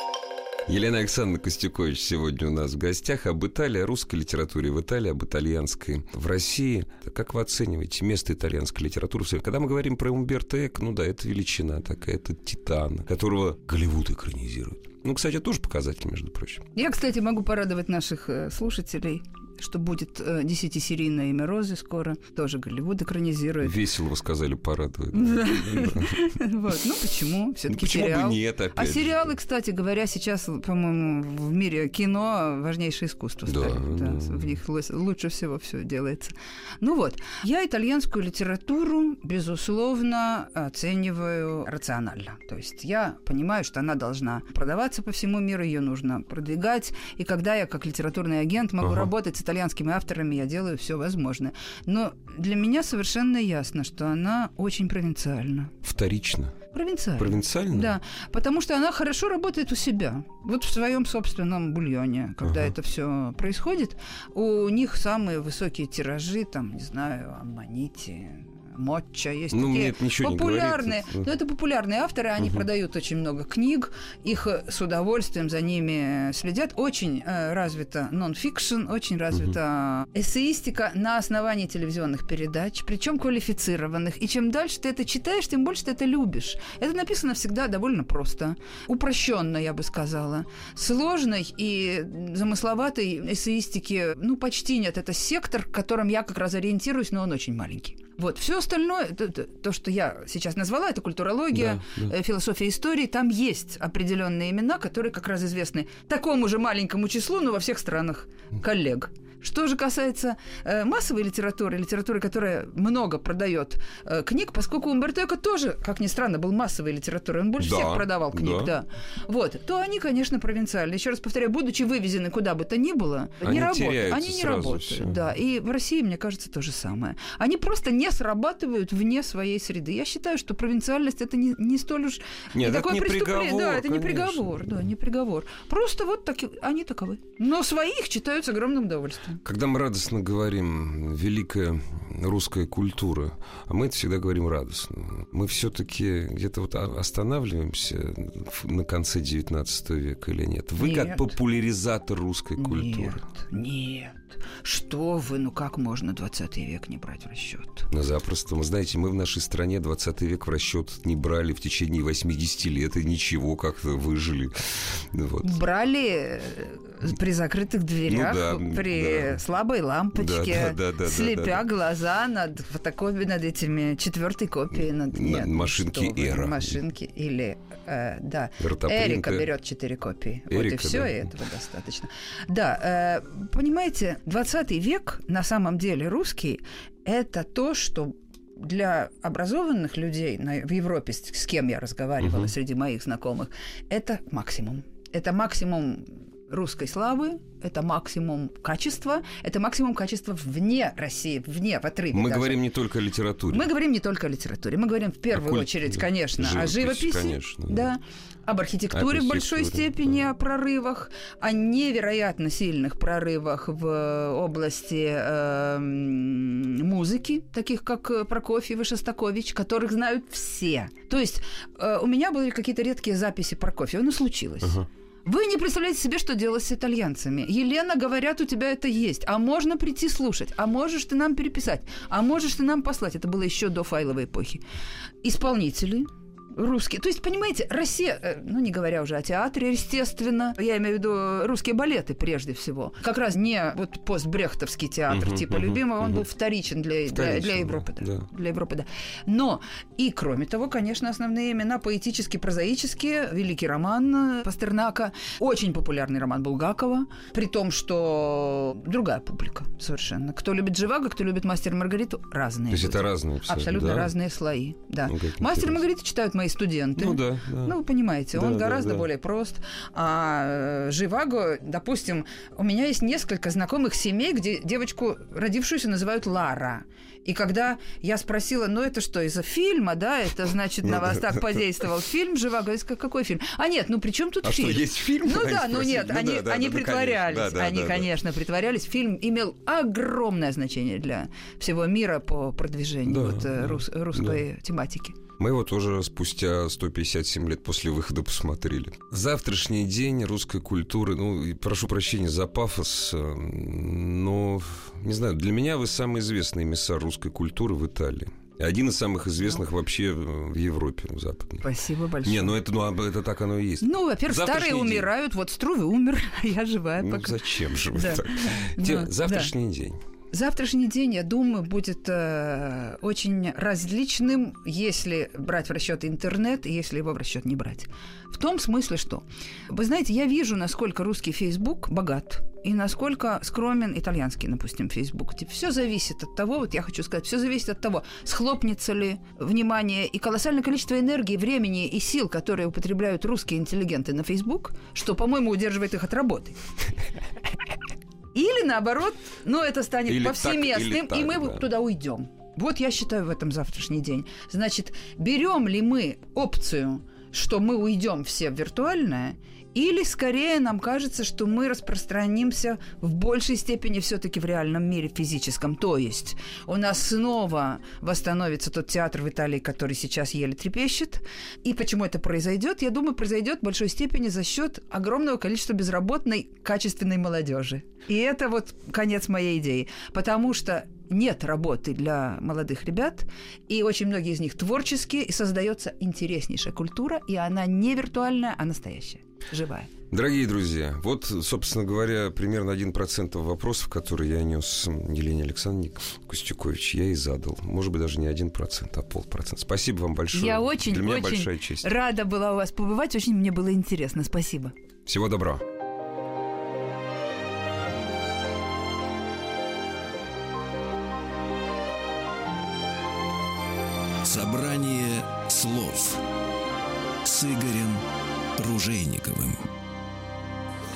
Елена Александровна Костюкович сегодня у нас в гостях об Италии, о русской литературе в Италии, об итальянской в России. Как вы оцениваете место итальянской литературы? Когда мы говорим про Умберто Эко, ну да, это величина такая, это титан, которого Голливуд экранизирует. Ну, кстати, тоже показатель, между прочим. Я, кстати, могу порадовать наших э, слушателей, что будет э, десятисерийное имя Розы скоро. Тоже Голливуд экранизирует. Весело вы сказали, порадует. Вот. Ну, почему? Ну, Все-таки почему сериал. нет, опять А сериалы, кстати говоря, сейчас, по-моему, в мире кино важнейшее искусство стали. Да. В них лу- лучше всего все делается. Ну вот, я итальянскую литературу, безусловно, оцениваю рационально. То есть я понимаю, что она должна продаваться по всему миру, ее нужно продвигать. И когда я, как литературный агент, могу Ага. работать с итальянскими авторами, я делаю все возможное. Но для меня совершенно ясно, что она очень провинциальна. Вторично. Провинциальна. Провинциально? Да, потому что она хорошо работает у себя. Вот в своем собственном бульоне, когда Ага. это все происходит, у них самые высокие тиражи, там, не знаю, аммонити, Мотча, есть Ну, мне такие это ничего не популярные. говорит. Но это популярные авторы, они Мгм. продают очень много книг, их э, с удовольствием за ними следят. Очень э, развита нон-фикшн, очень развита эссеистика на основании телевизионных передач, причем квалифицированных. И чем дальше ты это читаешь, тем больше ты это любишь. Это написано всегда довольно просто, упрощенно, я бы сказала. Сложной и замысловатой эссеистики, ну, почти нет. Это сектор, в котором я как раз ориентируюсь, но он очень маленький. Вот, все остальное, то, то- то, что я сейчас назвала, это культурология, Да, да. э, философия истории, там есть определенные имена, которые как раз известны такому же маленькому числу, но во всех странах коллег. Что же касается э, массовой литературы, литературы, которая много продает э, книг, поскольку Умберто Эко тоже, как ни странно, был массовой литературой, он больше Да, всех продавал книг, да. да. Вот, то они, конечно, провинциальные. Еще раз повторяю, будучи вывезены куда бы то ни было, Они не работают. Они не работают, всё. да. И в России, мне кажется, то же самое. Они просто не срабатывают вне своей среды. Я считаю, что провинциальность это не, не столь уж Нет, это такое не преступление. приговор, да, это не конечно. приговор, да, не приговор. Просто вот таки, они таковы. Но своих читают с огромным удовольствием. Когда мы радостно говорим «великая русская культура», а мы это всегда говорим радостно, мы все-таки где-то вот останавливаемся на конце 19 века или нет? Вы как Нет. популяризатор русской культуры. Нет, нет. Что вы, ну как можно 20 век не брать в расчет? Ну, запросто. Вы знаете, мы в нашей стране 20 век в расчет не брали в течение 80 лет, и ничего, как-то выжили. Вот. Брали э, при закрытых дверях, Ну да, при да. слабой лампочке, Да, да, да, да, слепя да, да. глаза над фотокопией, над этими четвертой копией. Над, На нет, ну что вы, Эра. Машинки или, э, да. Ротопринты. Эрика берет четыре копии. вот и Эрика, все, да. и этого достаточно. Да, э, понимаете, 20 век на самом деле русский это то, что для образованных людей на- в Европе, с, с кем я разговаривала Мгм. среди моих знакомых, это максимум. Это максимум русской славы, это максимум качества, это максимум качества вне России, вне, в отрыве Мы даже. говорим не только о литературе. Мы говорим не только о литературе, мы говорим в первую культ- очередь, конечно, о Живопись, живописи, конечно, да. да, об архитектуре в большой степени, да. о прорывах, о невероятно сильных прорывах в области э, музыки, таких как э, Прокофьев и Шостакович, которых знают все. То есть э, у меня были какие-то редкие записи Прокофьева, ну случилось. Ага. Вы не представляете себе, что делать с итальянцами. Елена, говорят, у тебя это есть. А можно прийти слушать. А можешь ты нам переписать. А можешь ты нам послать. Это было еще до файловой эпохи. Исполнители русские. То есть, понимаете, Россия, э, ну не говоря уже о театре, естественно, я имею в виду русские балеты прежде всего. Как раз не вот постбрехтовский театр Мгм, типа мгм, любимого, он мгм. был вторичен для, для, Вторичен, для Европы. Да, да. Для Европы, да. Но и кроме того, конечно, основные имена поэтически прозаические. Великий роман э, Пастернака, очень популярный роман Булгакова, при том, что другая публика совершенно. Кто любит Живаго, кто любит Мастер и Маргариту, разные. То есть люди. это разные абсолютно, Абсолютно да? разные слои, да. Ну, Мастер и интересно. Маргарита читают мои студенты. Ну да, да. Ну, вы понимаете, он Да, да, гораздо да. более прост. А э, Живаго, допустим, у меня есть несколько знакомых семей, где девочку, родившуюся, называют Лара. И когда я спросила, ну это что, из-за фильма, да, это значит на вас так подействовал фильм Живаго? Я сказала, какой фильм? А нет, ну при чем тут А что, фильм? есть фильм? Ну да, ну нет, Ну они, да, да, они да, ну, притворялись, конечно. Да, да, они, да, да. конечно, притворялись. Фильм имел огромное значение для всего мира по продвижению Да, вот, э, да, рус- русской тематики. Мы его тоже спустя 157 лет после выхода посмотрели. Завтрашний день русской культуры, ну, и прошу прощения за пафос, э, но, не знаю, для меня вы самый известный эмиссар русской культуры в Италии. Один из самых известных вообще в в Европе, в западной. Спасибо большое. Не, ну это, ну, это так оно и есть. Ну, во-первых, Завтрашний старые день. умирают. Вот Струве умер, а я живая Ну, пока. зачем же вы Да. так? Ну, Те- да. Завтрашний день. Завтрашний день, я думаю, будет э, очень различным, если брать в расчет интернет, если его в расчет не брать. В том смысле, что, вы знаете, я вижу, насколько русский Facebook богат и насколько скромен итальянский, допустим, Facebook. Все зависит от того, вот я хочу сказать, все зависит от того, схлопнется ли внимание и колоссальное количество энергии, времени и сил, которые употребляют русские интеллигенты на Facebook, что, по-моему, удерживает их от работы. Или наоборот, ну это станет Или так, повсеместным, или так, и мы да. туда уйдем. Вот я считаю в этом завтрашний день. Значит, берем ли мы опцию, что мы уйдем все в виртуальное, или скорее нам кажется, что мы распространимся в большей степени все-таки в реальном мире физическом. То есть у нас снова восстановится тот театр в Италии, который сейчас еле трепещет. И почему это произойдет? Я думаю, произойдет в большой степени за счет огромного количества безработной качественной молодежи. И это вот конец моей идеи. Потому что нет работы для молодых ребят, и очень многие из них творческие, и создается интереснейшая культура, и она не виртуальная, а настоящая, живая. Дорогие друзья, вот, собственно говоря, примерно 1% вопросов, которые я нес Елене Александровне Костюкович, я и задал. Может быть, даже не 1%, а полпроцента. Спасибо вам большое. Я очень, Для меня очень большая честь. рада была у вас побывать, очень мне было интересно. Спасибо. Всего доброго. Собрание слов с Игорем Ружейниковым.